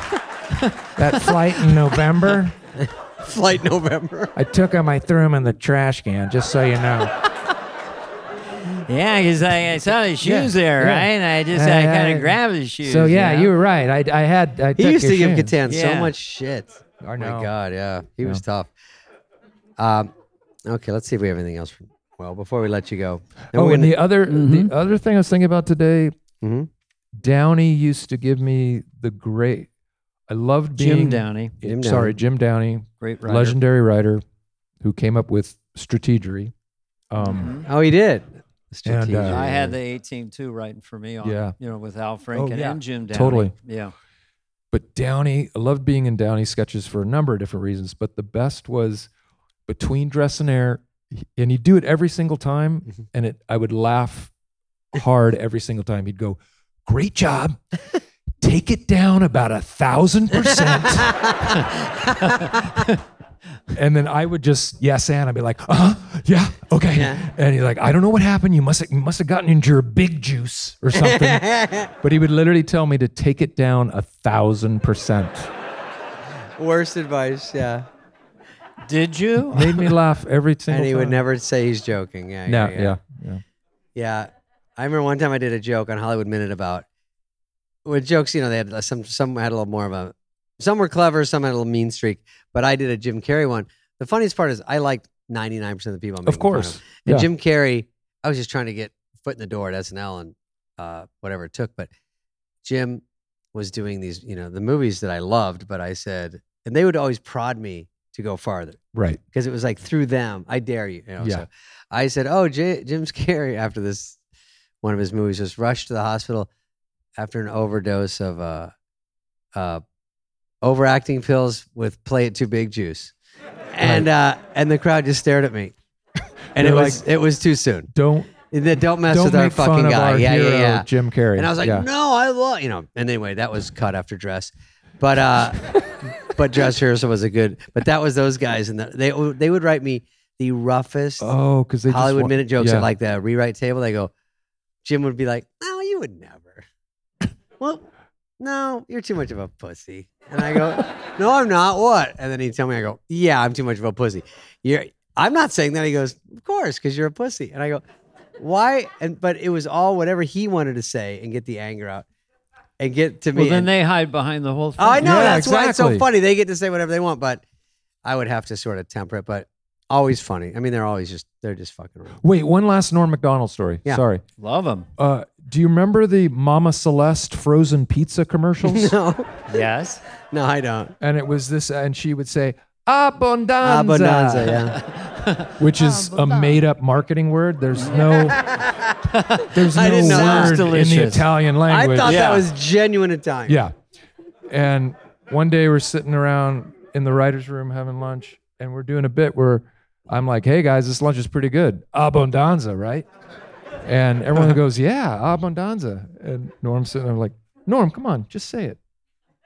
that flight in November, flight November. I took them. I threw them in the trash can, just so you know. Yeah, because I, I saw his Yeah, shoes there, yeah. right? And I just Yeah, I yeah, kind yeah. of grabbed his shoes. So yeah, know? you were right. I, I had. I He took used to your give shoes. Catan so Yeah. much shit. Oh know. my god, yeah, he was tough. Um, okay, let's see if we have anything else. From, well, before we let you go, then Oh, we're and gonna- Mm-hmm. the other the other thing I was thinking about today, Downey used to give me the great. I loved being Jim Downey, Jim Sorry, Jim Downey, great writer. legendary writer, who came up with strategery. Mm-hmm. Um, oh, he did. And, uh, I had the A team too writing for me on, Yeah. Oh, you know, with Al Franken yeah. and Jim Downey. Totally. Yeah. But Downey, I loved being in Downey sketches for a number of different reasons. But the best was between dress and air, and he'd do it every single time, and it I would laugh hard every single time. He'd go, "Great job." Take it down about a thousand percent. And then I would just yes and I'd be like, uh huh, yeah, okay. And he's like, I don't know what happened. You must have, you must have gotten into your big juice or something. but he would literally tell me to take it down a thousand percent. Worst advice, yeah. Did you? Made me laugh every single And he time. would never say he's joking. Yeah, No, yeah, yeah, yeah. Yeah. I remember one time I did a joke on Hollywood Minute about with jokes, you know, they had uh, some some had a little more of a some were clever, some had a little mean streak, but I did a Jim Carrey one. The funniest part is I liked 99% of the people I'm making Of fun course. And Yeah. Jim Carrey, I was just trying to get foot in the door at SNL and uh, whatever it took, but Jim was doing these, you know, the movies that I loved, but I said, and they would always prod me to go farther Right. because it was like through them. I dare you. you know, Yeah. so I said, "Oh, J- Jim Carrey after this one of his movies was rushed to the hospital after an overdose of uh, uh, overacting pills with play it too big juice," and uh, and the crowd just stared at me, and it They're was it was too soon. Don't They- Don't mess don't with our make fun fucking of guy. our yeah, hero, yeah, yeah. Jim Carrey. And I was like, yeah. no, I love you know. And anyway, that was cut after dress, but uh, but dress rehearsal was a good. But that was those guys, and the, they would- they would write me the roughest oh, because they just Hollywood want- minute jokes yeah. at like the rewrite table. They go, Jim would be like, no, you would never. well, no, you're too much of a pussy. And I go, no, I'm not. What? And then he'd tell me, I go, yeah, I'm too much of a pussy. You're, I'm not saying that. He goes, of course, because you're a pussy. And I go, why? And but it was all whatever he wanted to say and get the anger out and get to me. Well, then and- Oh, they hide behind the whole thing. I know Yeah, that's why it's so exactly. funny. They get to say whatever they want, but I would have to sort of temper it. But always funny. I mean, they're always just they're just fucking around. Wait, one last Norm Macdonald story. Yeah. Sorry. Love them. Uh, do you remember the Mama Celeste frozen pizza commercials? No, Yes. no, I don't. And it was this, and she would say, Abondanza, Abonanza, yeah. which is a made-up marketing word. There's no, there's I no didn't know that. word in the Delicious. Italian I language. thought Yeah. that was genuine Italian. Yeah. And one day we're sitting around in the writer's room having lunch and we're doing a bit where I'm like, hey guys, this lunch is pretty good. Abondanza, right? And everyone goes, yeah, abondanza. And Norm's sitting there like, Norm, come on, just say it.